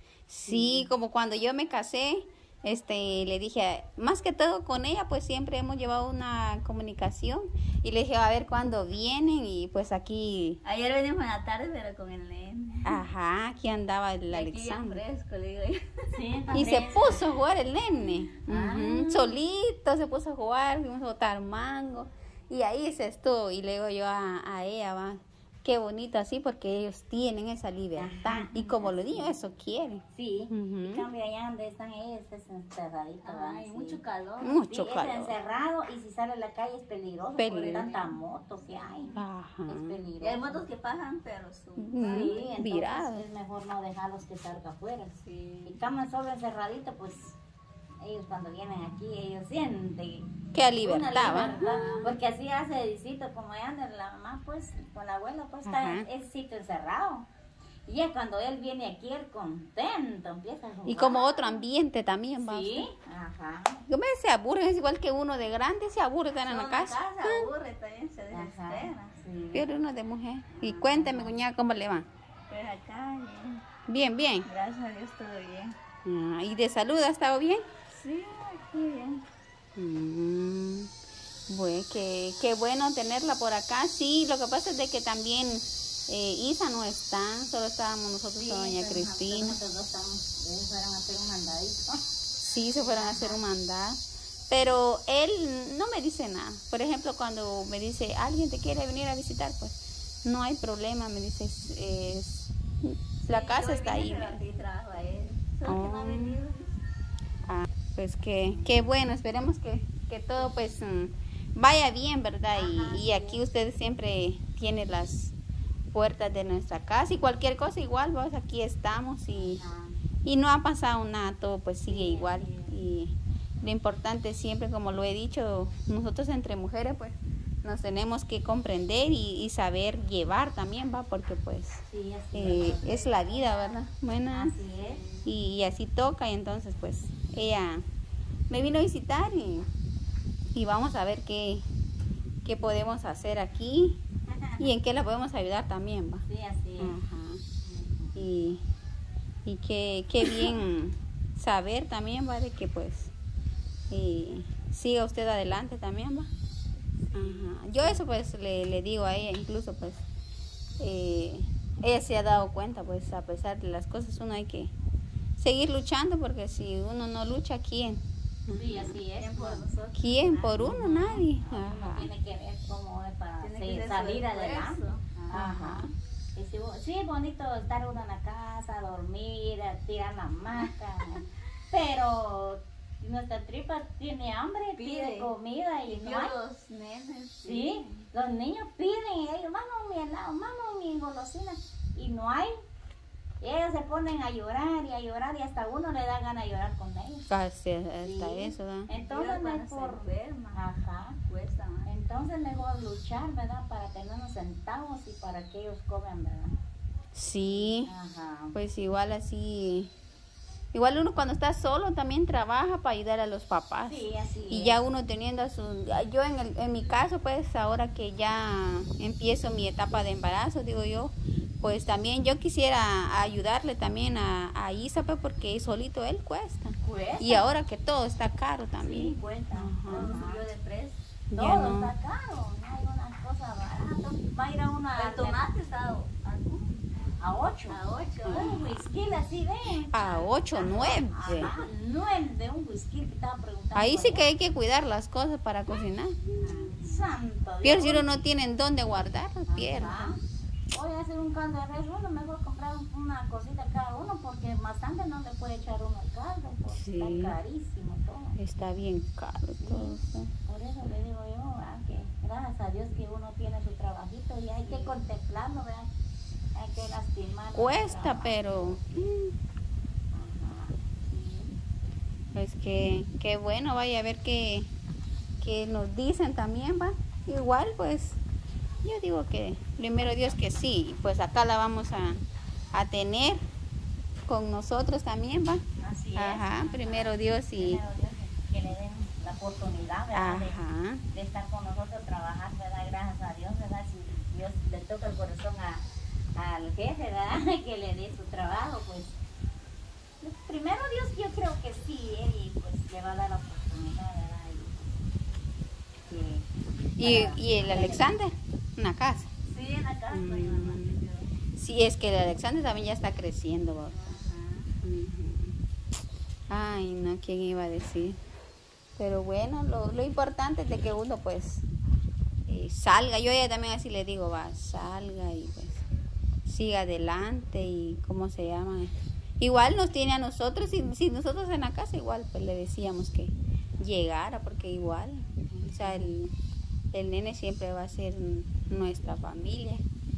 Sí, como cuando yo me casé, este, le dije, más que todo con ella, pues siempre hemos llevado una comunicación. Y le dije, a ver cuándo vienen. Y pues aquí, Ayer venimos en la tarde, pero con el nene. ajá, aquí andaba el fresco, le digo yo. Sí, Y se puso a jugar el nene. Ah. Solito se puso a jugar, fuimos a botar mango. Y ahí se estuvo. Y le digo yo a, a ella, va, qué bonito así, porque ellos tienen esa libertad. Ajá. Y como lo digo, eso quieren. Sí, Ujú. en cambio allá donde están ellos es encerradito. Ay, Sí. mucho calor. Mucho Sí, es calor. encerrado y si sale a la calle es peligroso, Peligroso. por tanta moto que hay. Ajá. Es peligroso. Y hay motos que pasan, pero son... Mm, Sí, entonces es mejor no dejarlos que salga afuera. Sí. Y caman solo encerradito, pues ellos cuando vienen aquí, ellos sienten una libertad, porque así hace Edicito, como ella anda la mamá, pues con la abuela, pues Ajá. está el sitio encerrado. Y ya cuando él viene aquí, él contento, empieza a jugar. Y como otro ambiente también, va. Sí, usted. ajá. Yo me se aburren, es igual que uno de grande, se aburre estar en la Solo casa. aburre también, se desespera. sí. Pero uno de mujer. Y cuénteme, cuñada, ¿cómo le va? Pues acá, bien. Bien, bien. gracias a Dios, todo bien. Ah, ¿Y de salud ha estado bien? Sí, aquí bien. Mm, bueno, qué, qué bueno tenerla por acá. Sí, lo que pasa es de que también eh, Isa no está, solo estábamos nosotros Sí, con doña pero Cristina. Nosotros dos estamos, ellos fueron a hacer un mandadito. Sí, se fueron a hacer un mandado. Pero él no me dice nada. Por ejemplo, cuando me dice, alguien te quiere venir a visitar, pues no hay problema, me dice, es, es- la casa está ahí. trabajo a él. Solo que no ha Oh. venido. Ah, pues que, que bueno, esperemos que, que todo pues mm, vaya bien, ¿verdad? Y, y aquí usted siempre tiene las puertas de nuestra casa y cualquier cosa igual, vos aquí estamos y, y no ha pasado nada, todo pues sigue igual. Y lo importante siempre, como lo he dicho, nosotros entre mujeres pues nos tenemos que comprender y, y saber llevar también, ¿va? Porque pues Sí, eh, es la vida, ¿verdad? Buenas Así es. y, y así toca y entonces pues ella me vino a visitar y, y vamos a ver qué, qué podemos hacer aquí y en qué la podemos ayudar también va Sí, así es. Ajá. y, y qué, qué bien saber también va de que pues eh, siga usted adelante también va Ajá. yo eso pues le, le digo a ella incluso pues eh, ella se ha dado cuenta pues a pesar de las cosas uno hay que seguir luchando porque si uno no lucha quién Sí, así es. Bien por nosotros. quién por uno nadie Ajá. tiene que ver cómo es para salir adelante. Ajá. Ajá. Y si sí, es bonito estar uno en la casa, dormir, tirar la hamaca, pero nuestra tripa tiene hambre, pide, Pide. comida y Y no hay. los nenes. Sí, los niños piden y ellos, mamá, mi helado, mamá, mi golosina, y no hay. Y ellos se ponen a llorar y a llorar y hasta uno le da ganas de llorar con ellos. casi hasta Sí. eso ¿verdad? Entonces mejor, ajá, Cuesta más. entonces mejor luchar, ¿verdad? Para tener unos centavos y para que ellos coman, ¿verdad? sí Ajá. pues igual así igual uno cuando está solo también trabaja para ayudar a los papás Sí, así y es. ya uno teniendo a su yo en, el, en mi caso pues ahora que ya empiezo mi etapa de embarazo digo yo pues también yo quisiera ayudarle también a, a Isa pues porque solito él cuesta Cuesta. y ahora que todo está caro Sí, también cuesta. Todo Ajá. subió de precio. Todo Ya no. está caro, no hay una cosa barata. Va a ir a una El tomate está a, a 8. a 8. Un whisky así de. a 8 9 Ajá, nueve de un whisky que estaba preguntando. ahí sí que hay que cuidar las cosas para cocinar. Santo pero Dios. si uno no tiene en dónde guardar pierde. Voy a hacer un caldo de res, uno mejor comprar un- una cosita cada uno porque bastante no le puede echar uno al caldo, porque Sí. está carísimo todo. está bien caro todo. Por eso le digo yo, ah, que gracias a Dios que uno tiene su trabajito y hay que contemplarlo, ¿verdad? Hay que lastimar. cuesta pero pues que, que bueno, vaya a ver qué, qué nos dicen también, va. Igual, pues, yo digo que primero Dios que sí, pues acá la vamos a, a tener con nosotros también, va. Así es. Ajá, primero Dios y... Primero Dios que, le den la oportunidad, ¿verdad? De- Ajá, De, estar con nosotros, trabajar, ¿verdad? Gracias a Dios, ¿verdad? Si Dios le toca el corazón a, al jefe, ¿verdad? que le dé su trabajo, pues. Primero Dios, yo creo que sí, él y, pues le va a dar la oportunidad, ¿verdad? Y, que- y, para- y el Alexander, una casa. Sí, en la casa. Mm. mi mamá. Sí, es que el Alexander también ya está creciendo. Ajá. Ay, no, ¿quién iba a decir? Pero bueno, lo, lo importante es de que uno pues eh, salga. Yo ella también así le digo, va, salga y pues siga adelante y cómo se llama. Igual nos tiene a nosotros, y si nosotros en la casa igual pues le decíamos que llegara, porque igual, o sea, el, el nene siempre va a ser nuestra familia.